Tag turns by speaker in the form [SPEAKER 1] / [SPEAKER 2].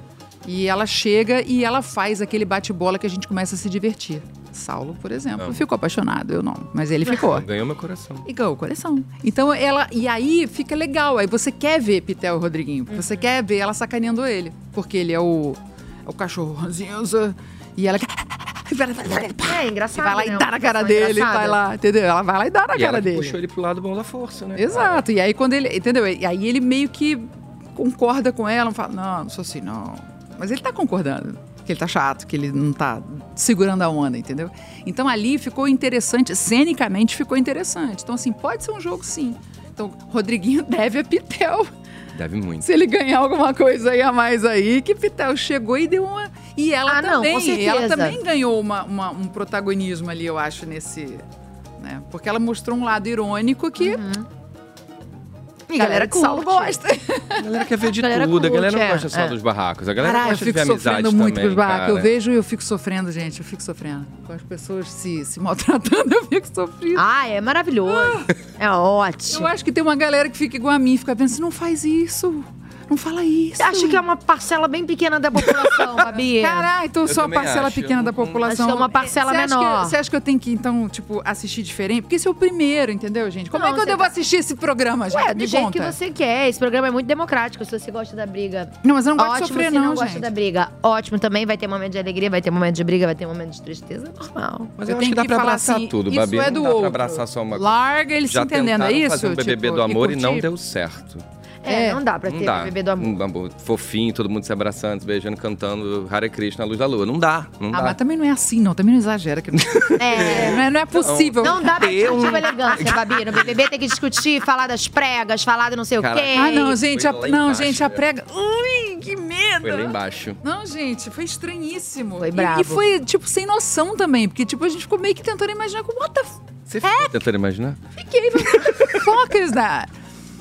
[SPEAKER 1] E ela chega e ela faz aquele bate-bola que a gente começa a se divertir. Saulo, por exemplo,
[SPEAKER 2] Amo.
[SPEAKER 1] ficou apaixonado, eu não. Mas ele ficou.
[SPEAKER 2] Ganhou meu coração.
[SPEAKER 1] E ganhou o coração. Então ela. E aí fica legal. Aí você quer ver Pitel e Rodriguinho. Você quer ver ela sacaneando ele. Porque ele é o. É o cachorro ranzinza. E ela.
[SPEAKER 3] É engraçado.
[SPEAKER 1] Vai lá
[SPEAKER 3] né?
[SPEAKER 1] e dá na cara
[SPEAKER 3] Uma
[SPEAKER 1] dele,
[SPEAKER 3] engraçada.
[SPEAKER 1] vai lá, entendeu? Ela vai lá e dá na
[SPEAKER 2] E
[SPEAKER 1] cara
[SPEAKER 2] ela que
[SPEAKER 1] dele.
[SPEAKER 2] puxou ele pro lado bom da força, né?
[SPEAKER 1] Exato. E aí quando ele, entendeu? E aí ele meio que concorda com ela, não fala, não, não sou assim, não. Mas ele tá concordando. que ele tá chato, que ele não tá segurando a onda, entendeu? Então ali ficou interessante, cenicamente ficou interessante. Então, assim, pode ser um jogo sim. Então, Rodriguinho deve a Pitel.
[SPEAKER 2] Deve muito.
[SPEAKER 1] Se ele ganhar alguma coisa aí a mais aí, que Pitel chegou e deu uma. E ela
[SPEAKER 3] Ah, não,
[SPEAKER 1] também.
[SPEAKER 3] com certeza.
[SPEAKER 1] ela também ganhou uma- uma- um protagonismo ali, eu acho, nesse. né? Porque ela mostrou um lado irônico que.
[SPEAKER 3] Uhum. E galera
[SPEAKER 1] de Saulo
[SPEAKER 3] curte.
[SPEAKER 1] gosta.
[SPEAKER 2] A galera quer ver de
[SPEAKER 1] Galera
[SPEAKER 2] tudo, a
[SPEAKER 1] curte,
[SPEAKER 2] galera não
[SPEAKER 1] é,
[SPEAKER 2] gosta só
[SPEAKER 1] é.
[SPEAKER 2] dos barracos, a galera
[SPEAKER 1] Caralho, eu
[SPEAKER 2] gosta de
[SPEAKER 1] fico
[SPEAKER 2] ver amizade
[SPEAKER 1] sofrendo muito com os
[SPEAKER 2] também,
[SPEAKER 1] barracos. Eu
[SPEAKER 2] cara.
[SPEAKER 1] vejo e eu fico sofrendo, gente. Eu fico sofrendo. Com as pessoas se, se maltratando, eu fico sofrendo.
[SPEAKER 3] Ah, é maravilhoso. É ótimo.
[SPEAKER 1] Eu acho que tem uma galera que fica igual a mim, fica pensando, não faz isso. Não fala isso.
[SPEAKER 3] Acho que é uma parcela bem pequena da população, Babi.
[SPEAKER 1] Caraca, então
[SPEAKER 3] Eu
[SPEAKER 1] só uma
[SPEAKER 3] também
[SPEAKER 1] parcela
[SPEAKER 3] acho.
[SPEAKER 1] pequena da população.
[SPEAKER 3] Acho que é uma parcela
[SPEAKER 1] Você acha que-
[SPEAKER 3] menor.
[SPEAKER 1] Você acha que eu tenho que, então, tipo, assistir diferente? Porque esse é o primeiro, entendeu, gente? Como
[SPEAKER 3] Não,
[SPEAKER 1] é que eu
[SPEAKER 3] você
[SPEAKER 1] devo
[SPEAKER 3] tá-
[SPEAKER 1] assistir esse programa, gente?
[SPEAKER 3] Ué, do
[SPEAKER 1] Me
[SPEAKER 3] jeito
[SPEAKER 1] conta.
[SPEAKER 3] que você quer. Esse programa é muito democrático. Se você gosta da briga.
[SPEAKER 1] Não, mas eu não gosto de
[SPEAKER 3] ótimo,
[SPEAKER 1] sofrer,
[SPEAKER 3] se não
[SPEAKER 1] não,
[SPEAKER 3] gosta
[SPEAKER 1] gente.
[SPEAKER 3] da briga. Ótimo também. Vai ter momento de alegria, vai ter momento de briga, vai ter momento de tristeza. Normal.
[SPEAKER 2] Mas eu, acho que dá pra abraçar tudo,
[SPEAKER 1] isso
[SPEAKER 2] Babi.
[SPEAKER 1] é
[SPEAKER 2] não
[SPEAKER 1] do
[SPEAKER 2] dá
[SPEAKER 1] outro.
[SPEAKER 2] pra abraçar só uma
[SPEAKER 1] Larga ele se
[SPEAKER 2] Já
[SPEAKER 1] entendendo, é
[SPEAKER 2] tentaram
[SPEAKER 1] isso?
[SPEAKER 2] fazer um BBB
[SPEAKER 1] Tipo,
[SPEAKER 2] do
[SPEAKER 1] e
[SPEAKER 2] amor e, não
[SPEAKER 1] curtir?
[SPEAKER 2] deu certo.
[SPEAKER 3] É, não dá pra
[SPEAKER 2] não
[SPEAKER 3] ter
[SPEAKER 2] dá.
[SPEAKER 3] bebê do amor.
[SPEAKER 2] Não dá bom. Fofinho, todo mundo se abraçando, se beijando, cantando Hare Krishna, Luz da Lua. Não dá, não
[SPEAKER 1] Ah,
[SPEAKER 2] dá.
[SPEAKER 1] mas também não é assim, não. Também não exagera. Que...
[SPEAKER 3] É.
[SPEAKER 1] Não é- não é
[SPEAKER 2] Então,
[SPEAKER 1] possível.
[SPEAKER 3] Não dá pra discutir
[SPEAKER 1] Eu-
[SPEAKER 2] um-
[SPEAKER 3] com elegância, Babi. No BBB tem que discutir, falar das pregas, falar do não sei o
[SPEAKER 2] Caraca,
[SPEAKER 3] quê.
[SPEAKER 1] Ah, não, gente.
[SPEAKER 2] Foi
[SPEAKER 1] A,
[SPEAKER 2] lá
[SPEAKER 1] não,
[SPEAKER 2] embaixo,
[SPEAKER 1] gente, a
[SPEAKER 2] né?
[SPEAKER 1] prega... Ui, que medo.
[SPEAKER 2] Foi lá embaixo.
[SPEAKER 1] Não, gente, foi estranhíssimo.
[SPEAKER 3] Foi
[SPEAKER 1] E-
[SPEAKER 3] brabo.
[SPEAKER 1] E, foi, tipo, sem noção também. Porque, tipo, a gente ficou meio que tentando imaginar como... What the f-
[SPEAKER 2] Você ficou Tá tentando imaginar?
[SPEAKER 1] Fiquei, fuck is that?